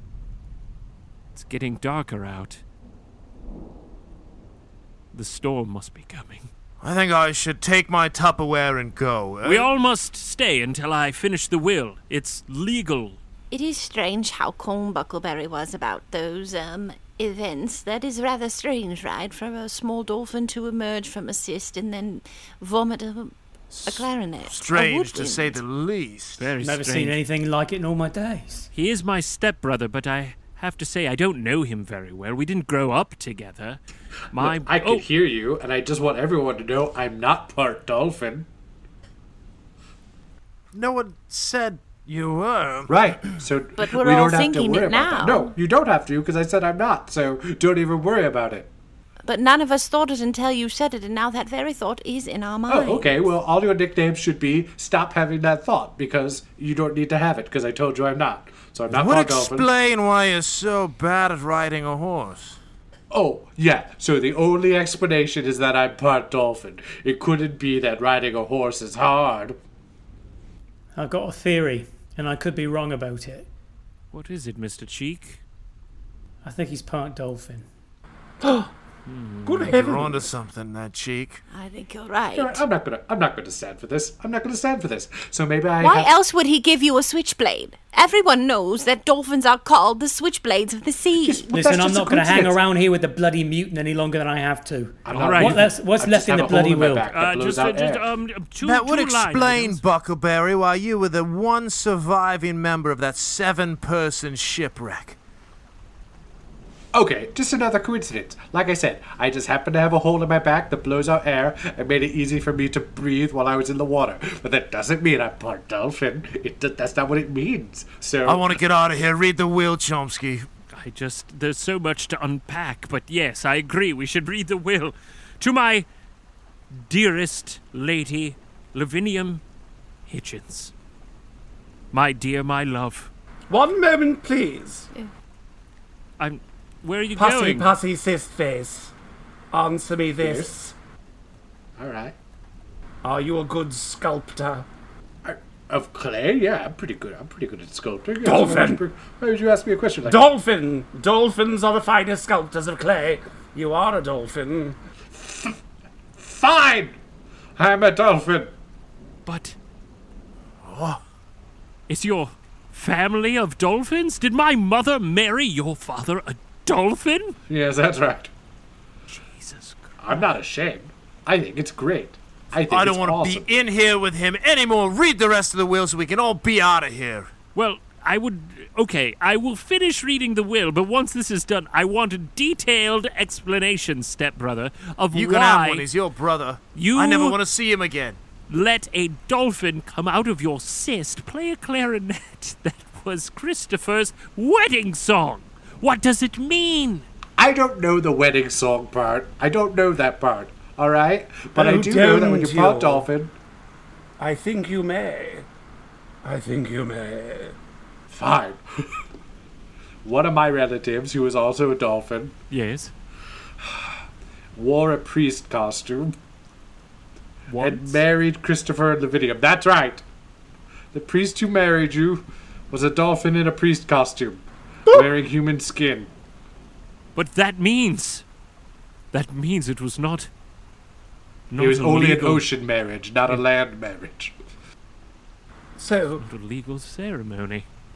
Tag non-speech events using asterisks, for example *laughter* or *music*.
It's getting darker out. The storm must be coming. I think I should take my Tupperware and go. eh? We all must stay until I finish the will. It's legal It is strange how calm Buckleberry was about those um events. That is rather strange, right? From a small dolphin to emerge from a cyst and then vomit a, a clarinet. A Strange to say woodwind. the least. Very Never strange. seen anything like it in all my days. He is my stepbrother, but I have to say I don't know him very well. We didn't grow up together. My I can oh, hear you, and I just want everyone to know I'm not part dolphin. No one said you were. Right. So But we're we all don't have to thinking worry it about that. now. No, you don't have to because I said I'm not. So don't even worry about it. But none of us thought it until you said it, and now that very thought is in our mind. Oh, okay. Well, all your nicknames should be stop having that thought because you don't need to have it because I told you I'm not. So I'm not Would part dolphin. explain why you're so bad at riding a horse. Oh, yeah. So the only explanation is that I'm part dolphin. It couldn't be that riding a horse is hard. I've got a theory, and I could be wrong about it. what is it, Mr. Cheek? I think he's part dolphin. Good You're heavens. onto something, that cheek. I think you're You know, right. I'm not gonna. I'm not gonna stand for this. I'm not gonna stand for this. So maybe I. Why have- else would he give you a switchblade? Everyone knows that dolphins are called the switchblades of the sea. Yes, well, that's Listen, I'm just a not going to hang coincidence. around here with the bloody mutant any longer than I have to. I'm All not right. mutant. What less- what's I just left in have the a hole bloody in my will? back that blows uh, just, out just air. um, two, That would two line explain, items. Buckleberry, why you were the one surviving member of that seven person shipwreck. Okay, just another coincidence. Like I said, I just happened to have a hole in my back that blows out air and made it easy for me to breathe while I was in the water. But that doesn't mean I'm part dolphin. It, do- that's not what it means. So I want to get out of here. Read the will, Chomsky. I just there's so much to unpack, but yes, I agree. We should read the will to my dearest lady Lavinium Hitchens. My dear, my love. One moment, please. I'm. Where are you Pussy, going? pussy, sis face. Answer me this. all right. Are you a good sculptor? Of clay, yeah, I'm pretty good. I'm pretty good at sculpting. Yeah, Dolphin! so Why would you ask me a question like Dolphin! Dolphins are the finest sculptors of clay. You are a dolphin. Fine! I'm a dolphin. But Is your family of dolphins? Did my mother marry your father a dolphin? Yes, that's right. Jesus Christ. I'm not ashamed. I think it's great. I think I don't want to be in here with him anymore. Read the rest of the will so we can all be out of here. Well, I would. Okay, I will finish reading the will, but once this is done, I want a detailed explanation, stepbrother, of You why can have one. He's your brother. You- I never want to see him again. let a dolphin come out of your cyst play a clarinet. *laughs* That was Christopher's wedding song. What does it mean? I don't know the wedding song part. I don't know that part. All right, but I Oh, do know that when you don't brought you? dolphin, I think you may. I think you may. fine. *laughs* One of my relatives, who was also a dolphin, Yes. wore a priest costume and Once. married Christopher and Lavinium. That's right. The priest who married you was a dolphin in a priest costume, wearing human skin. But that means. That means it was not. not it was a only an legal, ocean marriage, not a land marriage. So, not a legal ceremony.